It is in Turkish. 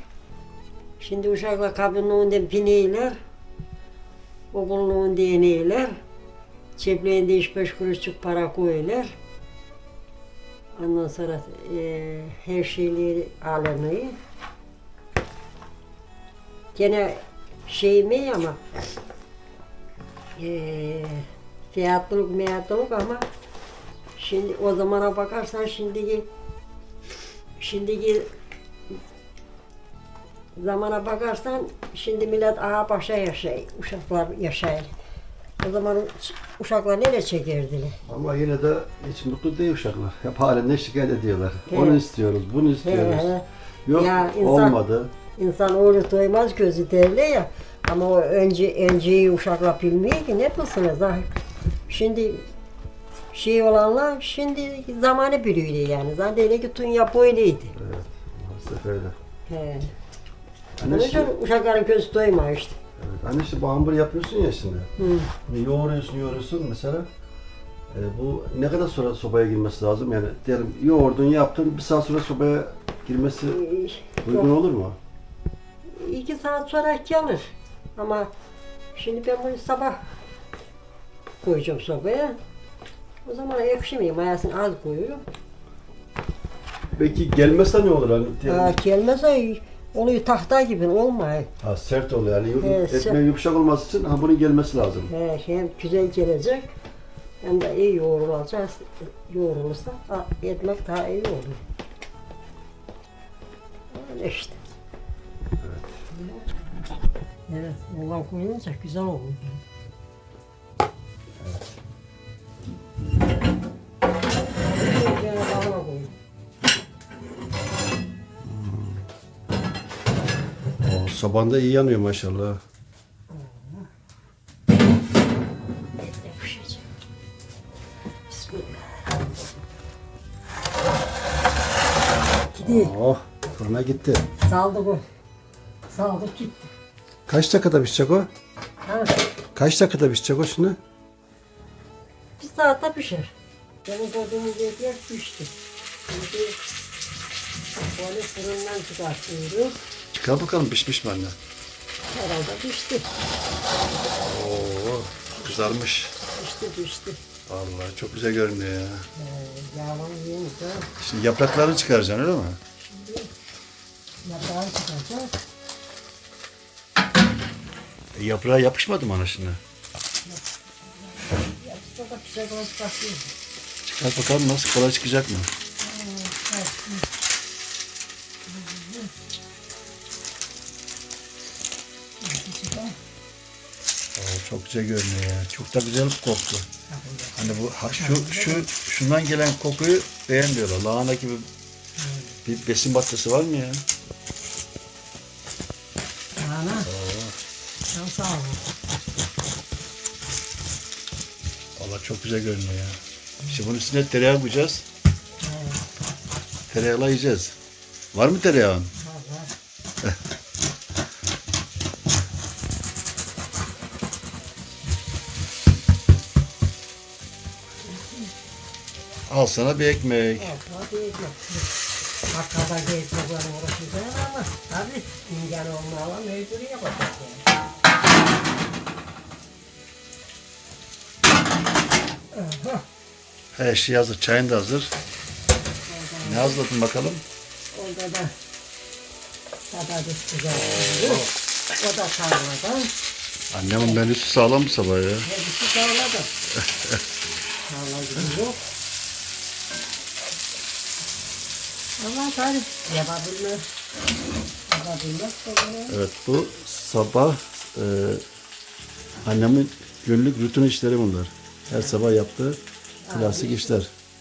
Şimdi uşaklar kabinin önünden bineyler. Okulun önünde ineyler. Ceplerinde iş beş kuruşluk para koyuyorlar. Ondan sonra e, her şeyleri alınıyor. Gene şey mi ama eee fiyatlılık miyatlılık ama şimdi o zamana bakarsan şimdiki şimdiki zamana bakarsan şimdi millet ağa başa yaşay, uşaklar yaşayır. O zaman uşaklar nereye çekerdiler? Ama yine de hiç mutlu değil uşaklar. Hep halinde şikayet ediyorlar. Evet. Onu istiyoruz, bunu istiyoruz. He, Yok Ya insan- olmadı. İnsan oğlu doymaz gözü derler ya. Ama o önce önceyi uşakla bilmiyor ki ne ha. Şimdi şey olanlar şimdi zamanı biliyor yani. Zaten öyle ki dünya böyleydi. Evet, maalesef öyle. He. Onun için uşakların gözü doymuyor işte. Evet, anne işte bu hamur yapıyorsun ya şimdi. Hı. Yoğuruyorsun, yoğuruyorsun mesela. E, bu ne kadar sonra sobaya girmesi lazım? Yani diyelim yoğurdun, yaptın, bir saat sonra sobaya girmesi uygun olur mu? İki saat sonra gelir. Ama şimdi ben bunu sabah koyacağım sobaya. O zaman ekşimeyeyim, mayasını az koyuyorum. Peki gelmezse ne olur? Hani, Ha, gelmezse oluyor tahta gibi olmuyor. ha, sert oluyor yani. Evet, sert. ekmeğin yumuşak olması için ha, bunun gelmesi lazım. He, hem güzel gelecek hem de iyi yoğrulacak. Yoğrulursa ha, ekmek daha iyi olur. Öyle işte. Evet, oğlan koyunca güzel olur. O, sabanda iyi yanıyor maşallah. Gidiyor. Oh fırına gitti. Saldı bu. Saldık gitti. Kaç dakikada pişecek o? Ha, Kaç dakikada pişecek o şimdi? bir saatte pişer. Benim koyduğumuz etler pişti. Şimdi böyle fırından çıkartıyoruz. Çıkar bakalım pişmiş mi anne? Herhalde pişti. Oo kızarmış. Pişti pişti. Vallahi çok güzel görünüyor ya. Ee, yağlanı yiyince Şimdi yapraklarını çıkaracaksın öyle mi? şimdi yaprağı çıkacak. E, yaprağa yapışmadı mı ana şimdi? Yapışta da pişer olsun bakıyor. Çıkar bakalım nasıl kolay çıkacak mı? Oo, çok güzel görünüyor ya. Çok da güzel koktu. Hani bu ha, şu şu şundan gelen kokuyu beğenmiyorlar. Lahana gibi bir besin maddesi var mı ya? Ana. Çok sağ olun. Vallahi çok güzel görünüyor ya. Şimdi bunun üstüne tereyağı koyacağız. Tereyağla yiyeceğiz. Var mı tereyağın? Al sana bir ekmek. Abla değil yok. Bakkada gezmek var uğraşacağız ama tabii imkan olmalı mecburi yapacak yani. Aha, Her şey hazır. Çayın da hazır. Ne hazırladın bakalım? orada da patates kızartıyor. O da tarlada. Annemin menüsü sağlam mı sabah ya? Hepsi tarlada. Tarla gibi yok. Ama tabii tabii. Evet bu sabah e, annemin günlük rutin işleri bunlar. Her sabah yaptığı klasik işler.